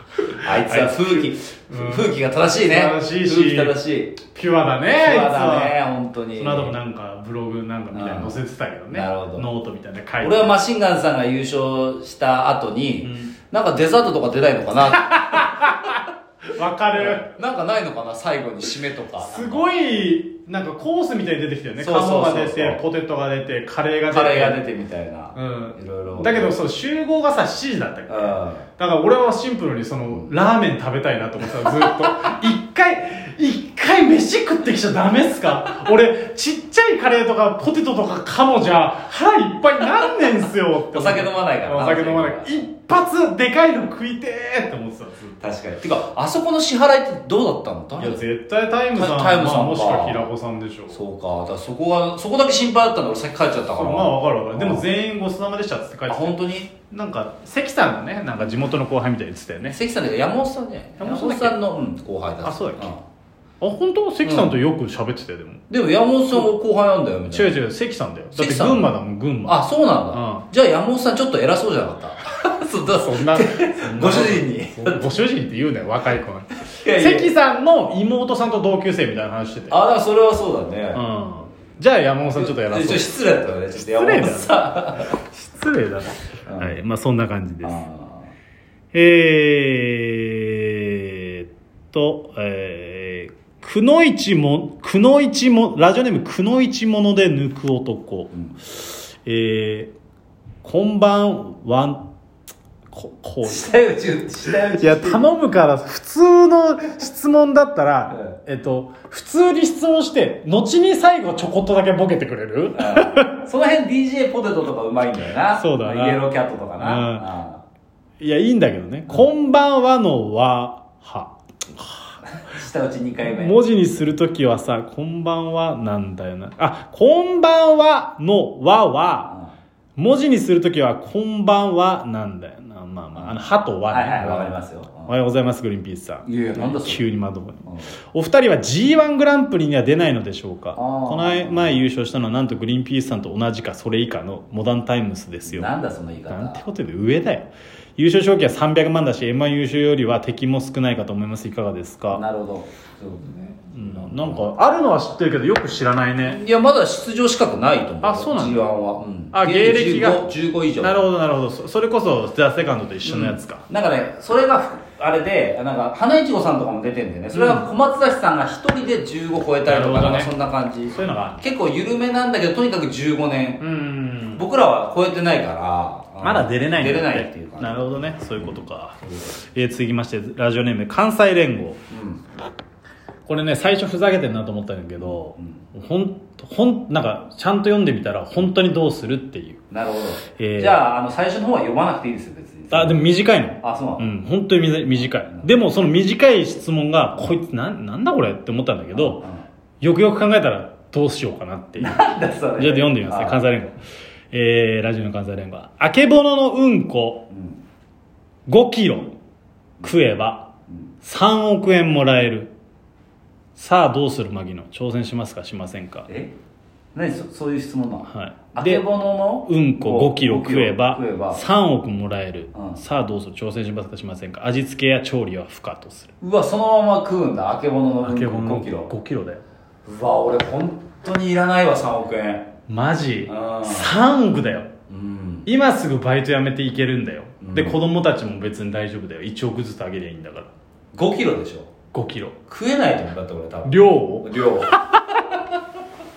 あいつは風紀、うん風紀が正しいね。正しいし風紀正しい。ピュアだねピュアあいつはだね、本当に。その後もなんかブログなんかみたいに載せてたけどねなるほどノートみたいなの書いて俺はマシンガンズさんが優勝した後にん、なんかデザートとか出ないの かなわかるなんかないのかな最後に締めとか。すごいなんかコースみたいに出てきたよねそうそうそうそうカモが出てポテトが出てカレーが出てカレーが出てみたいな。うんいろいろ。だけどそう集合がさ7時だったっけうだん。から俺はシンプルにそのラーメン食べたいなと思ってたずっと 一回一回飯食ってきちゃダメっすか俺ちっちゃいカレーとかポテトとかカモじゃ腹いっぱいになんねんすよって思ってお酒飲まないからお酒飲まないからあの時一発でかいの食いてーって思ってたずっと確かにてかあそこの支払いってどうだったのい誰や絶対タイムさんタイムさんかまあもしか平子さんでしょうそうかだからそこはそこだけ心配だったんだ俺先帰っちゃったかそらうまあわかるわかるでも全員ごちそうさまでしたって書いあて本て当になんか関さんがねなんか地元の後輩みたいに言ってたよね関さんで山本さんね山山本本ささんんの、うん、後輩だあそうだっけん本当関さんとよく喋ってたよでもでも山本さんも後輩なんだよみた違ういな違う関さんだよだって関さん群馬だもん群馬あそうなんだ、うじゃあ山本さんちょっと偉そうじゃなかった そうだそ んなご主人 にご主人って言うなよ若い子にやいや関さんの妹さんと同級生みたいな話しててあだからそれはそうだね、うんじゃあ山本さんちょっとやらちそう失礼だったねちょっと山礼だ本さ失礼だうんなはいまあそんな感じんですあえーっと、えー、くのいちも、くのいちも、ラジオネームくのいちもので抜く男。んえー、こんばんは、こ、こー下打ち下打ちいや、頼むから、普通の質問だったら、 えっと、普通に質問して、後に最後ちょこっとだけボケてくれるうんその辺 DJ ポテトとかうまいんだよなそうだなイエローキャットとかな、うんあいや、いいんだけどね。こんばんはのは、は。ー下打ち2回目文字にするときはさ、こんばんはなんだよな。あ、こんばんはのはは、文字にするときはこんばんはなんだよな。まあまあ、あの、はとうんははねいはいわかりますよ、おはようございます、グリーンピースさん。いやいやなんだそれ急に窓がうんお二人は G1 グランプリには出ないのでしょうかーこの前優勝したのはなんとグリーンピースさんと同じかそれ以下のモダンタイムスですよ。なんだその言い方なんてことで上だよ。優勝賞金は300万だし、M1 優勝よりは敵も少ないかと思います。いかがですかなるほどそういうことねうんなんかあるのは知ってるけどよく知らないねいやまだ出場資格ないと思うあそうなんだ G1 は、うん、あ芸歴が 15, 15以上なるほどなるほどそそれこそ「ザ・セカンドと一緒のやつか、なんかねそれがあれでなんか花いちごさんとかも出てんだよねそれは小松崎さんが1人で15超えたりとなるかほどねなんかそんな感じそういうのが結構緩めなんだけどとにかく15年、うん僕らは超えてないからまだ出れないんだ出ってれないっていうかなるほどねそういうことか、えー続きましてラジオネーム関西連合うんこれね最初ふざけてんなと思ったんだけど、ほんほんなんかちゃんと読んでみたら本当にどうするっていうなるほど、えーじゃああの最初の方は読まなくていいですよ別にあでも短いのあそうなの、うん、本当にみ短い。でも、その短い質問が、こいつ、なん、なんだこれって思ったんだけど、よくよく考えたら、どうしようかなっていう。なんじだそれゃあ読んでみますね、あ関西連合。えー、ラジオの関西連合。あけぼののうんこ、うん5キロ食えば、3億円もらえる。さあ、どうするマギノ挑戦しますかしませんかえ何そそういう質問なのはい。あけで、ぼののうんこ5キロ食えば、食えば3億もらえるう。んさあ、どうする挑戦しますかしませんか味付けや調理は不可とする。うわそのまま食うんだあけぼののあうんけぼこの5キロ5キロだよ。うわ俺本当にいらないわ3億円マジあー ?3 億だよ。うん今すぐバイト辞めていけるんだよ、うんで子供たちも別に大丈夫だよ1億ずつあげりゃいいんだから5キロでしょ5キロ食えないと思うんだって俺多分量を量